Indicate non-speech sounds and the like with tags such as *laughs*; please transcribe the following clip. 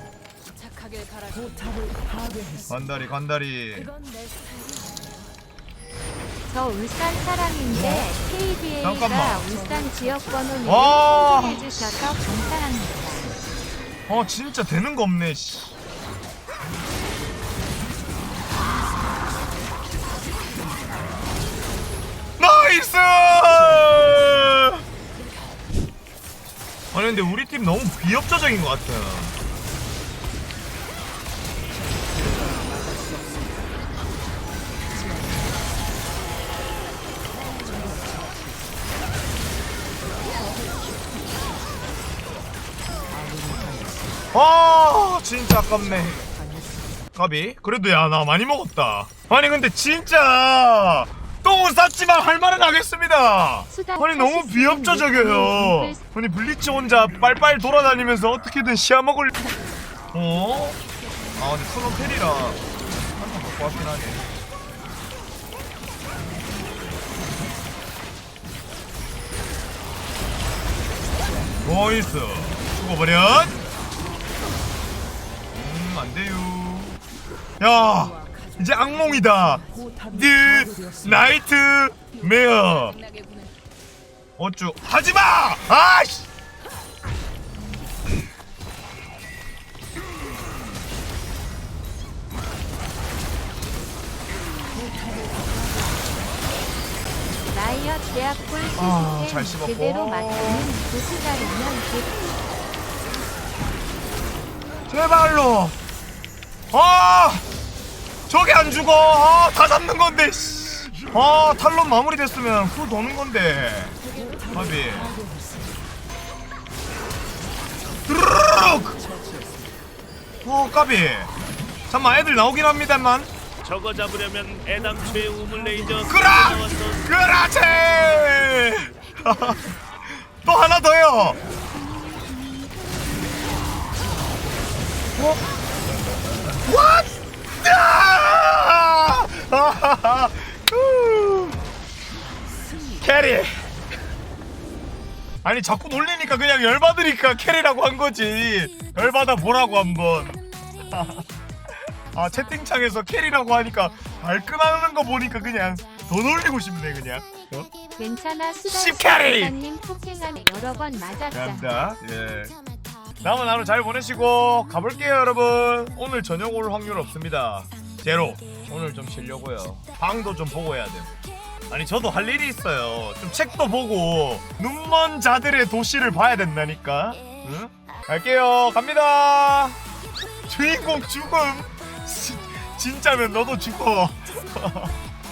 간다리 간다리. 그건 내. 저 울산 사람인데 KBA가 잠깐만. 울산 지역 번호를 와. 해주셔서 감사합니다. 어 진짜 되는 거 없네. 씨. 나이스! 아니 근데 우리 팀 너무 비협조적인 것 같아. 아 진짜 아깝네. 가비 그래도 야 나 많이 먹었다 아니 근데 진짜 똥은 쌌지만 할 말은 하겠습니다. 아니 너무 비협조적이에요. 아니 블리츠 혼자 빨빨 돌아다니면서 어떻게든 시야먹을. 어? 아 근데 프로펠이라 한번 갖고 왔긴 하네. 나이스 죽어버렸. 야 이제 악몽이다. 드. 나이트 메어. 어쭈 하지마! 아씨! 라이엇 제약골 아, 잘 시스템 씹었고. 제대로 맞추는 도시가리면 제발로 아 저게 안 죽어. 아, 다 잡는 건데 씨. 아 탈론 마무리 됐으면 후 도는 건데. 바비. 드르륵! 어 까비. 잠만 애들 나오긴 합니다만. 저거 잡으려면 애당초에 우물 레이저 그라! 그렇지 *laughs* 또 하나 더요. 어? What? 아! 캐리 아니 자꾸 놀리니까 그냥 열받으니까 캐리라고 한 거지 열받아 보라고 한번 *laughs* 아 채팅창에서 캐리라고 하니까 발끈하는 거 보니까 그냥 더 놀리고 싶네 그냥 어? 괜찮아 수다 십캐리! 사장님 폭행한 여러 번 맞았다. 감사합니다 예 남은 하루 잘 보내시고 가볼게요 여러분. 오늘 저녁 올 확률 없습니다. 제로. 오늘 좀 쉬려고요. 방도 좀 보고 해야 돼요. 아니 저도 할 일이 있어요. 좀 책도 보고 눈먼 자들의 도시를 봐야 된다니까. 응? 갈게요. 갑니다. 주인공 죽음. 지- 진짜면 너도 죽어.